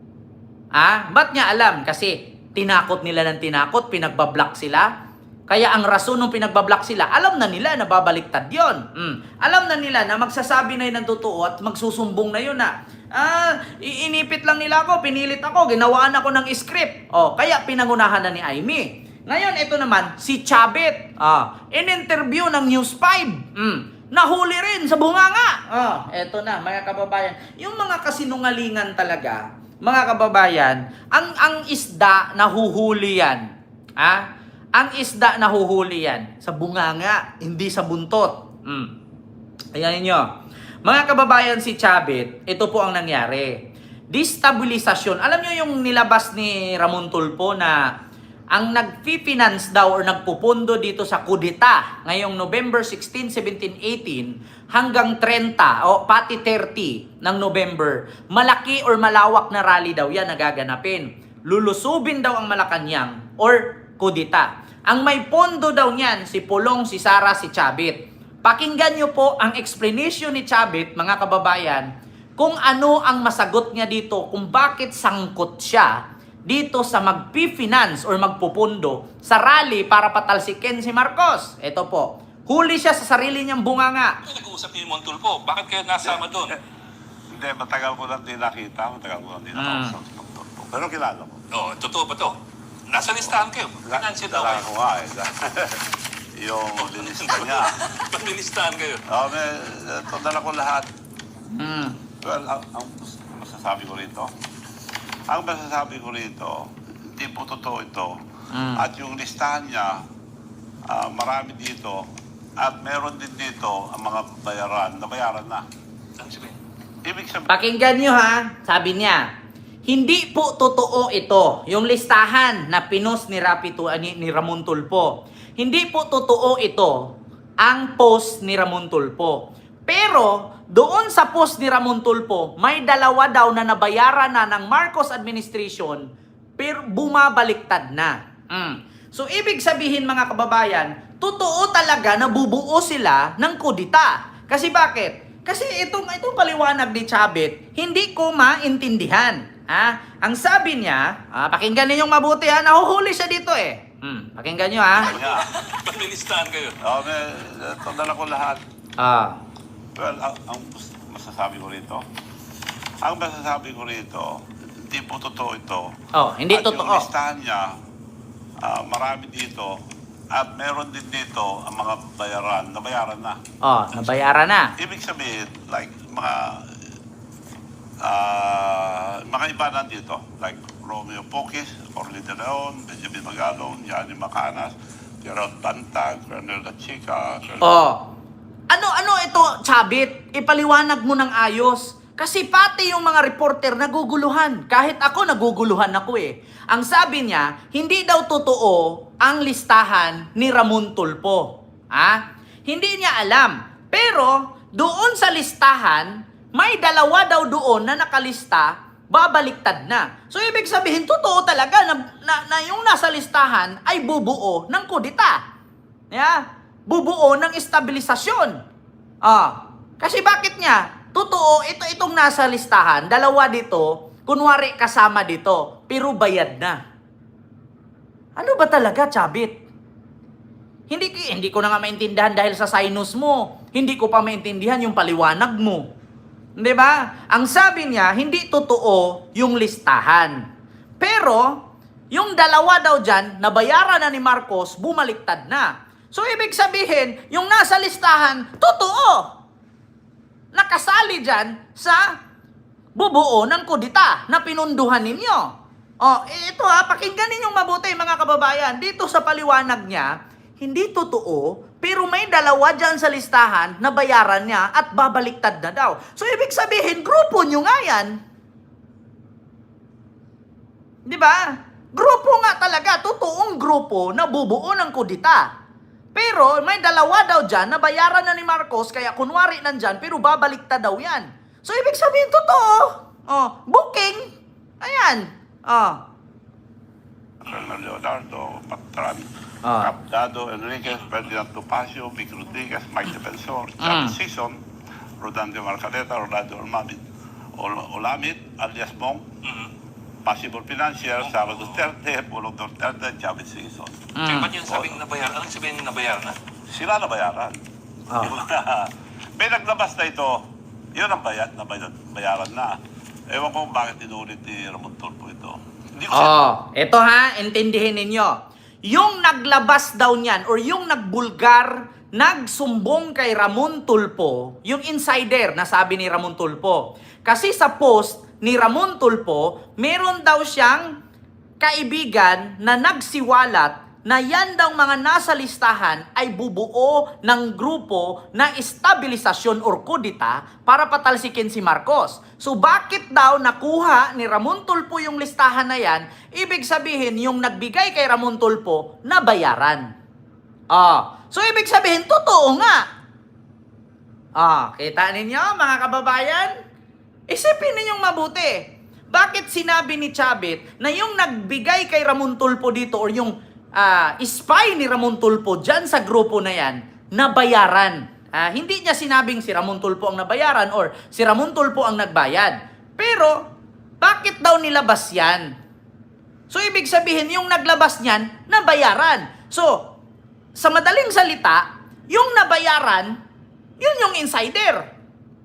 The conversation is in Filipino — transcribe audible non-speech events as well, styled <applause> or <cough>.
Ah, ba't niya alam? Kasi tinakot nila ng tinakot, pinagbablock sila. Kaya ang rason ng pinagbablock sila, alam na nila na babaliktad yon. Mm. Alam na nila na magsasabi na yun ng totoo at magsusumbong na yun na, ah, iinipit lang nila ako, pinilit ako, ginawaan ako ng script. Oh, kaya pinangunahan na ni Aimee. Ngayon, ito naman, si Chabit. Ah, in-interview ng News 5. Mm. Nahuli rin sa bunganga. Ah, eto na, mga kababayan. Yung mga kasinungalingan talaga, mga kababayan, ang ang isda nahuhuli yan. Ah? Ang isda nahuhuli yan sa bunganga, hindi sa buntot. Mm. Ayan ninyo. Mga kababayan, si Chabit, ito po ang nangyari. Destabilisasyon. Alam nyo yung nilabas ni Ramon Tulpo na ang nag-finance daw or nagpupundo dito sa kudita ngayong November 16, 17, 18 hanggang 30 o pati 30 ng November, malaki or malawak na rally daw yan nagaganapin. Lulusubin daw ang Malacanang or kudita. Ang may pondo daw niyan, si Pulong, si Sara, si Chabit. Pakinggan nyo po ang explanation ni Chabit, mga kababayan, kung ano ang masagot niya dito, kung bakit sangkot siya dito sa magpi-finance or magpupundo sa rally para patalsikin si Marcos. Ito po, huli siya sa sarili niyang bunganga. Ano nag-uusap ni Montulpo? Bakit kayo nasama doon? Hindi, matagal ko lang din nakita, matagal ko lang din nakausap. Pero kilala ko. Oo, totoo ba to? Nasa listahan kayo. Financial daw kayo. ko nga eh. <laughs> yung lilista niya. <laughs> Ba't may listahan kayo? Oh, may, ito, dala ko lahat. Hmm. Well, ang, ang masasabi ko rito, ang masasabi ko rito, hindi po totoo ito. Mm. At yung listahan niya, ah, marami dito, at meron din dito ang mga bayaran, nabayaran na. Ang sabihin. Ibig sabihin, Pakinggan nyo ha, sabi niya, hindi po totoo ito, yung listahan na pinost ni, Rapito, ni, ni Ramon Tulpo. Hindi po totoo ito, ang post ni Ramon Tulpo. Pero, doon sa post ni Ramon Tulpo, may dalawa daw na nabayaran na ng Marcos administration, pero bumabaliktad na. Mm. So, ibig sabihin mga kababayan, totoo talaga na bubuo sila ng kudita. Kasi bakit? Kasi itong, itong paliwanag ni Chabit, hindi ko maintindihan. Ha? Ang sabi niya, ah, pakinggan ninyong mabuti ha, nahuhuli siya dito eh. Hmm, pakinggan nyo ha. niya, Ba't may listahan kayo? oh, may, dala ko lahat. Ah, Well, ang, ang masasabi ko rito, ang masasabi ko rito, hindi po totoo ito. oh, hindi at totoo. yung listahan niya, ah, marami dito, at meron din dito ang mga bayaran, nabayaran na. Oh, nabayaran na. Ibig sabihin, like, mga, ah, mga iba nandito, like Romeo Pokis, Orly de Leon, Benjamin Magalong, Yanni Macanas, Gerald Tantag, Colonel Chica, Colonel Oh. Ano ano ito, Chabit? Ipaliwanag mo ng ayos. Kasi pati yung mga reporter naguguluhan. Kahit ako naguguluhan ako eh. Ang sabi niya, hindi daw totoo ang listahan ni Ramon Tulpo. Ha? Hindi niya alam. Pero doon sa listahan, may dalawa daw doon na nakalista, babaliktad na. So ibig sabihin, totoo talaga na, na, na yung nasa listahan ay bubuo ng kudita. Yeah? Bubuo ng estabilisasyon. Ah. Kasi bakit niya? Totoo, ito itong nasa listahan, dalawa dito, kunwari kasama dito, pero bayad na. Ano ba talaga, Chabit? Hindi, hindi ko na nga maintindihan dahil sa sinus mo. Hindi ko pa maintindihan yung paliwanag mo. Di ba? Ang sabi niya, hindi totoo yung listahan. Pero, yung dalawa daw dyan, nabayaran na ni Marcos, bumaliktad na. So, ibig sabihin, yung nasa listahan, totoo. Nakasali dyan sa bubuo ng kudita na pinunduhan ninyo. Oh, ito ha, pakinggan ninyong mabuti mga kababayan. Dito sa paliwanag niya, hindi totoo, pero may dalawa dyan sa listahan na bayaran niya at babaliktad na daw. So, ibig sabihin, grupo nyo nga yan. Di ba? Grupo nga talaga, totoong grupo na bubuo ng kudita. Pero may dalawa daw dyan na bayaran na ni Marcos, kaya kunwari nandyan, pero babaliktad daw yan. So, ibig sabihin, totoo. Oh, booking. Ayan. Oh. Leonardo, Patran, Ah. Capdado, Enriquez, Ferdinand Topacio, Vic Rodriguez, Mike Defensor, Mm. Charles Season, Rodan de Marcaleta, Rolando Olamid, Ol- Olamid, alias Mong, Mhm. Possible Financier, Sara Duterte, Pulong Duterte, Chavez Season. Kaya Mm. ba't yung sabing nabayaran? Anong sabihin yung nabayaran na? Sila na bayaran. Ah. <laughs> May naglabas na ito, yun ang bayad na bayad, bayaran na. Ewan ko bakit inulit ni Ramon Tulfo ito. Hindi ko siya- Oh, eto ha, intindihin ninyo. Yung naglabas daw niyan or yung nagbulgar, nagsumbong kay Ramon Tulpo, yung insider na sabi ni Ramon Tulpo. Kasi sa post ni Ramon Tulpo, meron daw siyang kaibigan na nagsiwalat na yan daw mga nasa listahan ay bubuo ng grupo na estabilisasyon or kudita para patalsikin si Marcos. So bakit daw nakuha ni Ramon Tulpo yung listahan na yan? Ibig sabihin yung nagbigay kay Ramon Tulpo na bayaran. Ah, so ibig sabihin totoo nga. Ah, kita ninyo mga kababayan? Isipin ninyong mabuti. Bakit sinabi ni Chabit na yung nagbigay kay Ramon Tulpo dito or yung ah, spy ni Ramon Tulpo dyan sa grupo na yan, nabayaran? Ah, hindi niya sinabing si Ramon Tulpo ang nabayaran or si Ramon Tulpo ang nagbayad. Pero, bakit daw nilabas yan? So, ibig sabihin, yung naglabas niyan, nabayaran. So, sa madaling salita, yung nabayaran, yun yung insider.